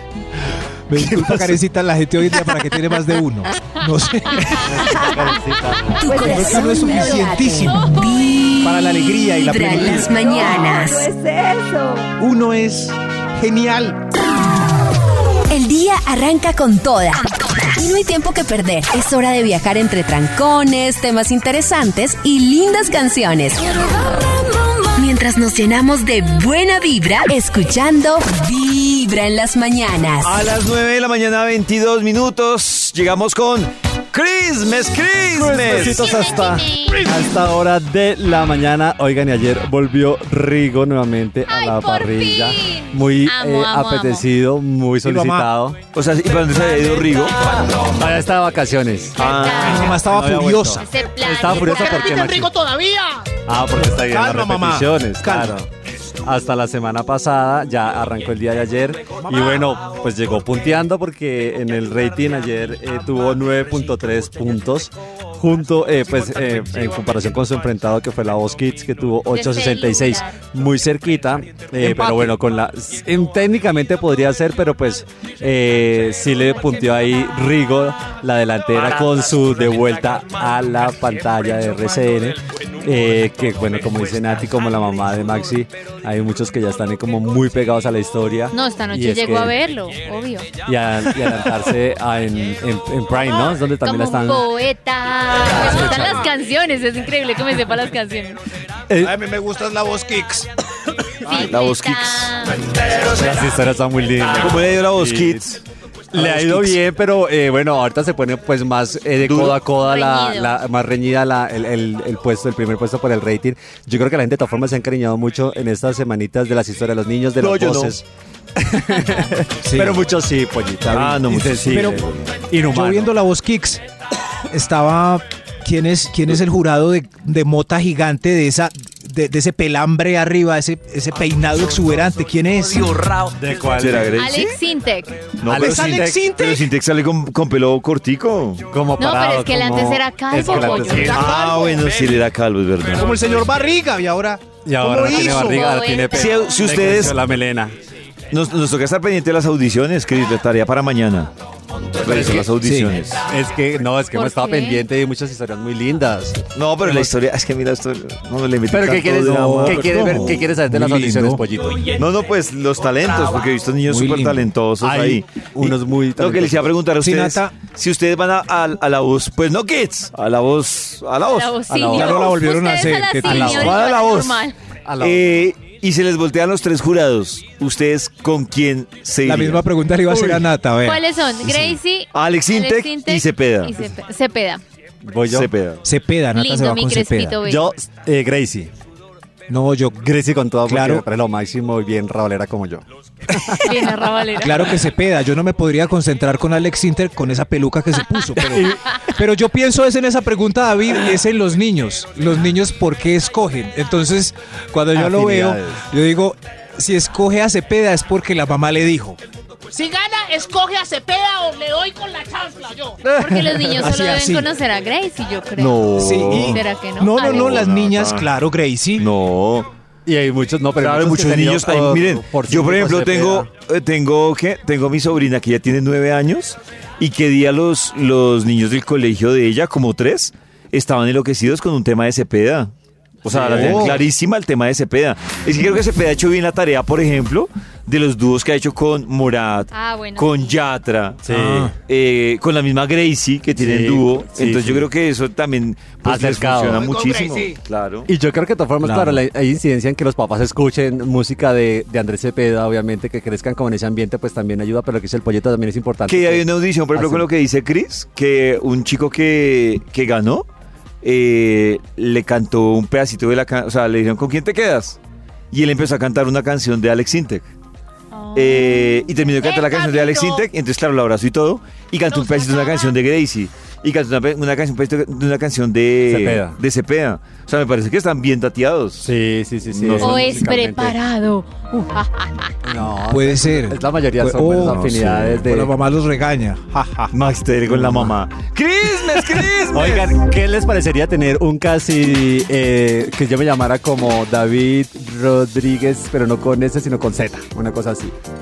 me disculpa, Karencita, la gente hoy en día para que tiene más de uno. No sé. Tu Pues Creo que corazón uno late. es suficientísimo para la alegría y la Vibra en plenitud. las mañanas. No, no es eso. Uno es genial. El día arranca con toda. Y no hay tiempo que perder. Es hora de viajar entre trancones, temas interesantes y lindas canciones. Mientras nos llenamos de buena vibra, escuchando Vibra en las mañanas. A las 9 de la mañana, 22 minutos, llegamos con Christmas, Christmas. Besitos hasta, hasta hora de la mañana. Oigan, y ayer volvió Rigo nuevamente a la parrilla. Muy Amo, eh, amo, apetecido, muy Mi mamá. solicitado. O sea, ¿y para dónde se había ido Rigo? Ahora está de vacaciones. Ah, Mi mamá estaba No había furiosa. vuelto. Estaba furiosa porque repiten Maxi- rico todavía? Ah, porque está bien las Calma, mamá. repeticiones, Calma. claro. Hasta la semana pasada, ya arrancó el día de ayer. Y bueno, pues llegó punteando porque en el rating ayer eh, tuvo 9.3 puntos. Junto, eh, pues eh, en comparación con su enfrentado que fue la Voz Kids, que tuvo 8.66, muy cerquita. eh, pero bueno, con la. en- técnicamente podría ser, pero pues eh, sí le punteó ahí Rigo, la delantera, con su devuelta a la pantalla de RCN. Eh, que bueno, como dice Nati, como la mamá de Maxi, hay muchos que ya están ahí como muy pegados a la historia. No, esta Y noche es llego que- a verlo, obvio. Y, a- y adelantarse a- en, en- en Prime, ¿no? Es donde también la Como un están. poeta. Me gustan las canciones, es increíble que me sepa las canciones. Eh, A mí me gusta la voz Kicks. la voz Kids. Ah. las historias están muy lindas. ¿Cómo le ha ido la voz Y- Kids? Le ha ido bien, pero eh, bueno, ahorita se pone pues más eh, de Duro. codo a coda, la, Reñido. la- más reñida la, el, el- el puesto, el primer puesto por el rating. Yo creo que la gente de todas formas se ha encariñado mucho en estas semanitas de las historias de los niños, de No, los yo no. voces. Pero muchos sí, pollita. Ah, no, muchos sí. Pero Pero- Yo viendo la voz Kicks, estaba. ¿Quién es, quién es el jurado de, de mota gigante de esa de, de ese pelambre arriba, ese, ese peinado exuberante. ¿Quién es? ¿De cuál? ¿Será Gracie? Alex Sintec. No, Alex pero Alex Sintek. Pero Sintek sale con, con pelo cortico. Como No, parado, pero es que él como- antes era calvo, es que él antes- pollo. Ah, bueno, sí, él era calvo, es verdad. Como el señor Barriga, y ahora. Y ahora ¿Cómo no tiene hizo? barriga, ahora tiene Si, pelo. si Le ustedes. creció la melena. Nos, nos toca estar pendiente de las audiciones, querida tarea para mañana. Pero es Revisar que- las audiciones. sí. Es que no, es que ¿Por hemos estado qué? pendiente de muchas historias muy lindas. No, pero la historia. Es que mira, esto. No le metí Pero ¿qué tanto quieres, drama, qué pero quieres ver? no. ¿Qué quieres saber de Muy las audiciones, lindo. pollito? No, no, pues los talentos, porque he visto niños Muy súper lindo. talentosos Hay ahí. unos Y muy Lo que les talentosos. iba a preguntar a Sí, ustedes, Nata. si ustedes van a, a- a la voz, pues no kids, a la voz, a la voz. A la voz, sí, Dios. Ustedes a la ¿qué sí, tal? Dios, Van a la normal. voz. Eh, y se les voltean los tres jurados, ¿ustedes con quién se La misma pregunta le iba a hacer a Nata, a ver. ¿Cuáles son? Gracie, Alex Intec y Cepeda. y Cepe- Cepeda. Voy yo. Cepeda. Cepeda, Nata se Lindo, va mi con Cepeda. crespito bello. Yo, eh, Gracie. No, yo. Gracie con todo, Claro. claro. lo máximo y bien rabalera como yo. Bien, arrabalera. Claro que Cepeda, yo no me podría concentrar con Alex Inter con esa peluca que se puso, pero, pero yo pienso es en esa pregunta, David, es en los niños. Los niños, ¿por qué escogen? Entonces, cuando yo lo veo, Afinidades. yo digo, si escoge a Cepeda es porque la mamá le dijo. Si gana, escoge a Cepeda o le doy con la chancla yo. Porque los niños solo Así, deben así. conocer a Gracie, yo creo. No. Sí, y- ¿Será que no? No, no, no, las Alex. niñas, claro, Gracie. No. Y hay muchos, no, pero Claro, hay muchos niños. hay- miren, yo por ejemplo tengo, eh, tengo que tengo mi sobrina que ya tiene nueve años y que día los, los niños del colegio de ella, como tres, estaban enloquecidos con un tema de Cepeda. O sea, la tenían Oh. clarísima el tema de Cepeda. Es que creo que Cepeda ha hecho bien la tarea, por ejemplo, de los dúos que ha hecho con Morat, Ah, bueno. con Yatra, Sí. eh, con la misma Gracie que tienen Sí, dúo. sí, Entonces yo sí. creo que eso también pues, les Acercado. funciona Voy con muchísimo. Gracie. Claro. Y yo creo que de todas formas, claro, la- hay incidencia en que los papás escuchen música de, de Andrés Cepeda, obviamente, que crezcan como en ese ambiente, pues también ayuda, pero lo que dice el polleto también es importante. pues. Que hay una audición, por ejemplo, Ah, con lo que dice Chris, que un chico que, que ganó eh, le cantó un pedacito de la canción, o sea, le dijeron, ¿con quién te quedas? Y él empezó a cantar una canción de Alex Intec. Ah. Eh, y terminó de cantar la canción de Alex Intec, entonces claro, lo abrazó y todo, y cantó un pedacito de una canción de Gracie, y cantó una, pe- una canción, un pedacito de una canción de Cepeda. de Cepeda. O sea, me parece que están bien tateados. Sí, sí, sí, sí. O es preparado. Uh, ja, ja, ja. No, Puede ser. Es la mayoría son Pues, buenas oh, afinidades sí. de. O la mamá los regaña. Master con la mamá. ¡Crismes, Crismes! Oigan, ¿qué les parecería tener un casi eh, que yo me llamara como David Rodríguez, pero no con S, sino con Z, una cosa así?